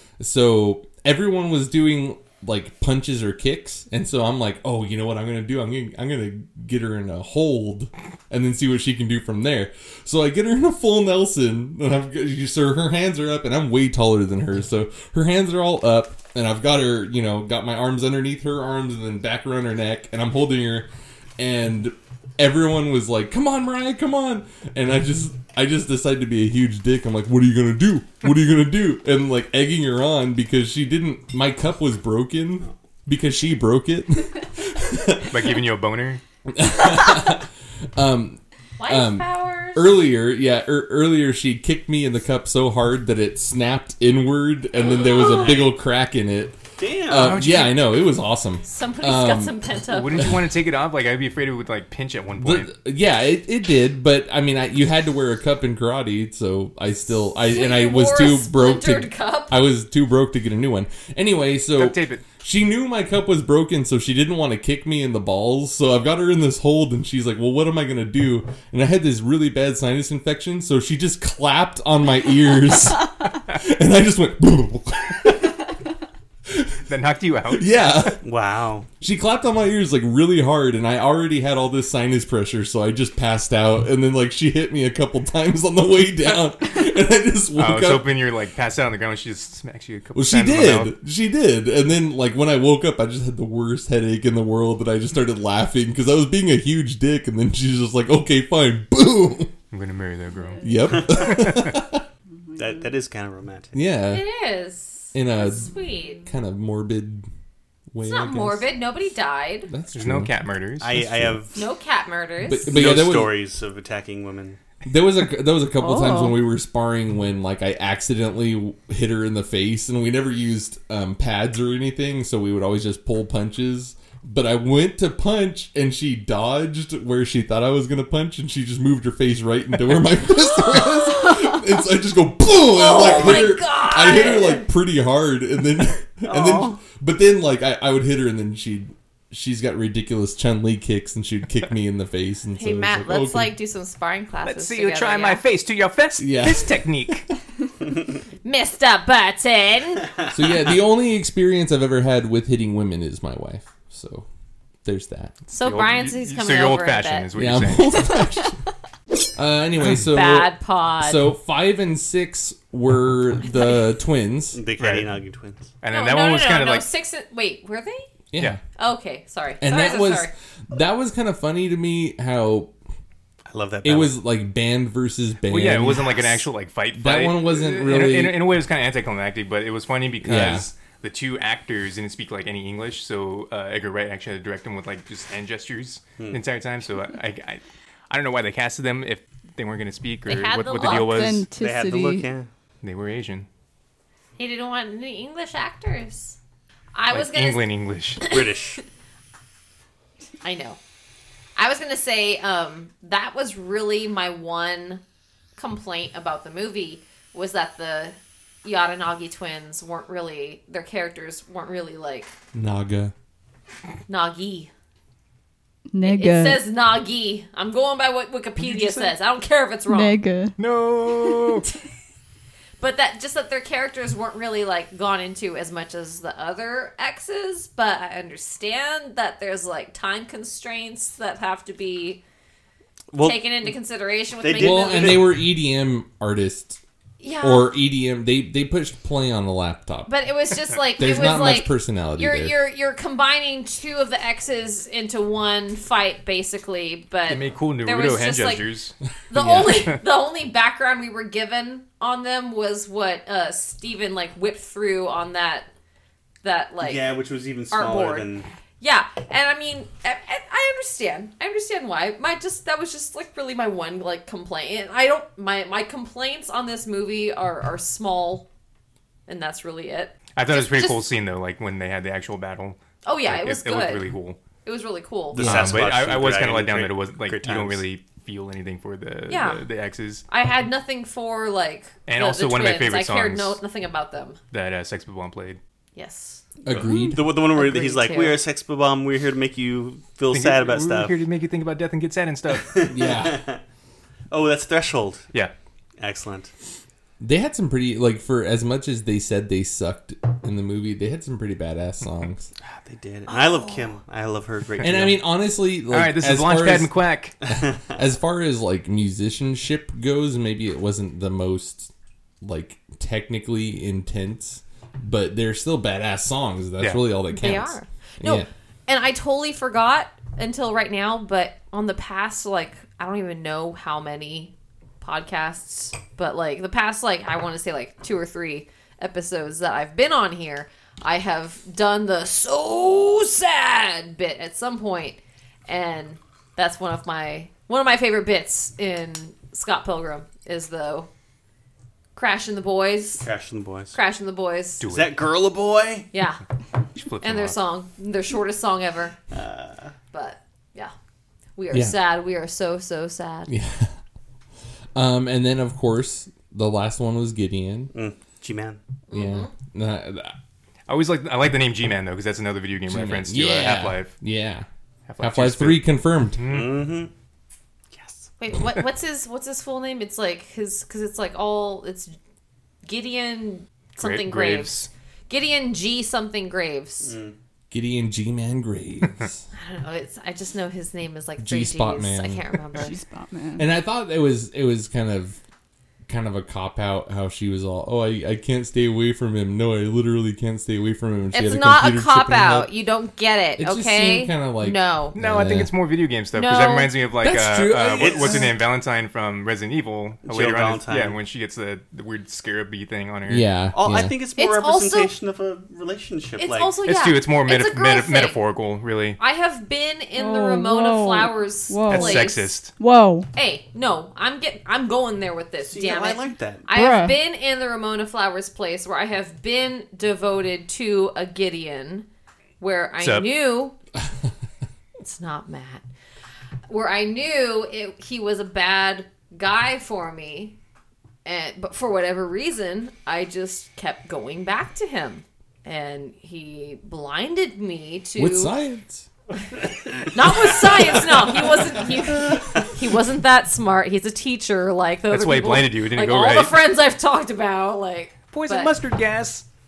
So everyone was doing like punches or kicks, and so I'm like, oh, you know what I'm gonna do? I'm gonna I'm gonna get her in a hold, and then see what she can do from there. So I get her in a full Nelson, and I've got, so her hands are up, and I'm way taller than her, so her hands are all up, and I've got her, you know, got my arms underneath her arms, and then back around her neck, and I'm holding her, and everyone was like, "Come on, Mariah, come on!" And I just, I just decided to be a huge dick. I'm like, "What are you gonna do? What are you gonna do?" And like egging her on because she didn't. My cup was broken because she broke it. By giving you a boner. um, Wife powers. Earlier, yeah, er, earlier she kicked me in the cup so hard that it snapped inward, and then there was a big old crack in it. Damn. Uh, How'd you- yeah, I know. It was awesome. Somebody's Um, got some pent up. Wouldn't you want to take it off? Like I'd be afraid it would like pinch at one point. But, yeah, it, it did, but I mean, I, you had to wear a cup in karate, so I still I and I you was wore a too broke to splintered cup? I was too broke to get a new one. Anyway, so Duct tape it. she knew my cup was broken, so she didn't want to kick me in the balls. So I've got her in this hold, and she's like, "Well, what am I gonna do?" And I had this really bad sinus infection, so she just clapped on my ears, and I just went. that knocked you out. Yeah. Wow. She clapped on my ears like really hard, and I already had all this sinus pressure, so I just passed out. And then like she hit me a couple times on the way down, and I just woke Oh, I was up. hoping you're like passed out on the ground. She just smacks you a couple Well, she times. in the mouth. did. She did. And then like when I woke up, I just had the worst headache in the world, and I just started laughing because I was being a huge dick. And then she's just like, "Okay, fine, boom." I'm gonna marry that girl. Yep. that that is kind of romantic. Yeah. It is. In a That's sweet. kind of morbid way. It's I not guess. morbid. Nobody died. That's There's no true. cat murders. I, I have No cat murders. But- but yeah, no that was- stories of attacking women. There was a there was a couple of times Oh. when we were sparring when like I accidentally hit her in the face and we never used um, pads or anything so we would always just pull punches but I went to punch and she dodged where she thought I was gonna punch and she just moved her face right into where my fist was and so I just go boom and Oh like hit her I hit her like pretty hard and then and Oh. then but then like I, I would hit her and then she she's got ridiculous Chun Li kicks and she'd kick me in the face and so Hey it was Matt, oh, let's okay. like do some sparring classes. Let's see together, you try yeah? my face to your fist. Yeah. Fist technique. Mr. Button. So yeah, the only experience I've ever had with hitting women is my wife. So there's that. So You're old- Brian's he's you- coming so you're over. old-fashioned I bet. is what Yeah, you're I'm saying. Uh, anyway, so Bad pod. So five and six were the twins. The Kalinagi twins. And no, then that no, one no, was no, kind of no, like six. and- Wait, were they? Yeah. Okay, sorry. And sorry, that so was sorry. that was kind of funny to me how I love that. it balance. was like band versus band. Well, yeah, it wasn't like an actual like fight. That fight. one wasn't In a- really- In a, in a way, it was kind of anticlimactic, but it was funny because the two actors didn't speak like any English, so uh, Edgar Wright actually had to direct them with like just hand gestures Hmm. the entire time. So I, I, I, I don't know why they casted them if they weren't going to speak or They had what the what the deal look. was. They had the Authenticity. look, yeah. They were Asian, He didn't want any English actors. I like was gonna. England English. British. I know. I was gonna say um, that was really my one complaint about the movie was that the Yadanagi twins weren't really their characters weren't really like Naga. Nagi. Nega. It says Nagi. I'm going by what Wikipedia says. I don't care if it's wrong. Nega. no. But that just that their characters weren't really like gone into as much as the other exes, but I understand that there's like time constraints that have to be Well, taken into consideration with they making did- Well, movies. and they were EDM artists. Yeah. Or EDM. They they pushed play on the laptop. But it was just like There's it was not much like personality You're there. you're you're combining two of the X's into one fight, basically. But They made cool there was Naruto hand just, like, gestures. the only the only background we were given on them was what uh Steven like whipped through on that that like yeah, which was even art smaller board. than. Yeah, and I mean, I, I- I understand. I understand why. My just that was just like really my one like complaint. And I don't my my complaints on this movie are are small, and that's really it. I thought it was a pretty just- cool scene though, like when they had the actual battle. Oh yeah, Like, it was It looked good. really cool. It was really cool. The Um, Sasquatch but I, and I was Dragon kind of let down great- that it was like you great don't times. really feel anything for the Yeah. the, the exes. I had nothing for like And the- also the one of my twins. favorite I cared no, songs. nothing about them. that uh, Sex Bomb played. Yes. Agreed. The, the one where Agreed he's like, too. "We are a sex bomb. We're here to make you feel sad about We're stuff." here to make you think about death and get sad and stuff. yeah. Oh, that's threshold. yeah, Excellent. They had some pretty like for as much as they said they sucked in the movie, they had some pretty badass songs. Ah, They did. I love Kim. Oh. I love her a great. and deal. I mean, honestly, like, All right, this as is far Launchpad as- McQuack. as far as like musicianship goes, maybe it wasn't the most like technically intense, but they're still badass songs. That's Yeah. really all that They counts. are. No, Yeah. and I totally forgot until right now, but on the past, like, I don't even know how many podcasts, but like the past, like, I want to say like two or three episodes that I've been on here, I have done the so sad bit at some point, and that's one of my one of my favorite bits in Scott Pilgrim is the crashing the boys, Crash and the Boys. crashing the boys, Is that girl a boy? yeah She flipped and him their off. Uh. song, their shortest song ever. but yeah, we are Yeah. sad. We are so so sad. Um, and then of course the last one was Gideon. G man. Mm-hmm. Yeah. Mm-hmm. Nah, uh, I always like I like the name G Man though because that's another video game reference to uh, Half Life. Yeah. Half-Life Half Life two spin- Three confirmed. Mm-hmm. Wait, what, what's his what's his full name? It's like his because it's like all it's Gideon something Graves. Gideon G something Graves. Mm. Gideon G Man Graves. I don't know. It's I just know his name is like three G-Spot G's. Man. I can't remember. She's Batman. And I thought it was it was kind of kind of a cop out how she was all, oh, I, I can't stay away from him. No, I literally can't stay away from him. She It's had not a computer chip cop in her head. out. You don't get it. It okay. just seemed kinda like- no. No, I think it's more video game stuff because No. that reminds me of like That's uh, true. uh, what, It's- what's her name, Valentine from Resident Evil. Jill later on, Valentine. yeah, when she gets the, the weird scarabee thing on her. Yeah, All, Oh, I think it's more It's also- representation of a relationship. It's like, also yeah. it's true. It's more It's metaf- a girl meta- thing. metaphorical, really. I have been in the Oh, Ramona whoa. Flowers Whoa. That's place. sexist. Whoa. Hey, no, I'm get I'm going there with this. damn no, I it. like that. I have Bruh. been in the Ramona Flowers place where I have been devoted to a Gideon, where I Sup? knew it's not Matt, where I knew it, he was a bad guy for me, and but for whatever reason, I just kept going back to him, and he blinded me to With science. not with science. No, he wasn't. He, he wasn't that smart. He's a teacher. Like the That's other why he people- blinded you. It didn't like, go all the right. friends I've talked about, like poison mustard gas.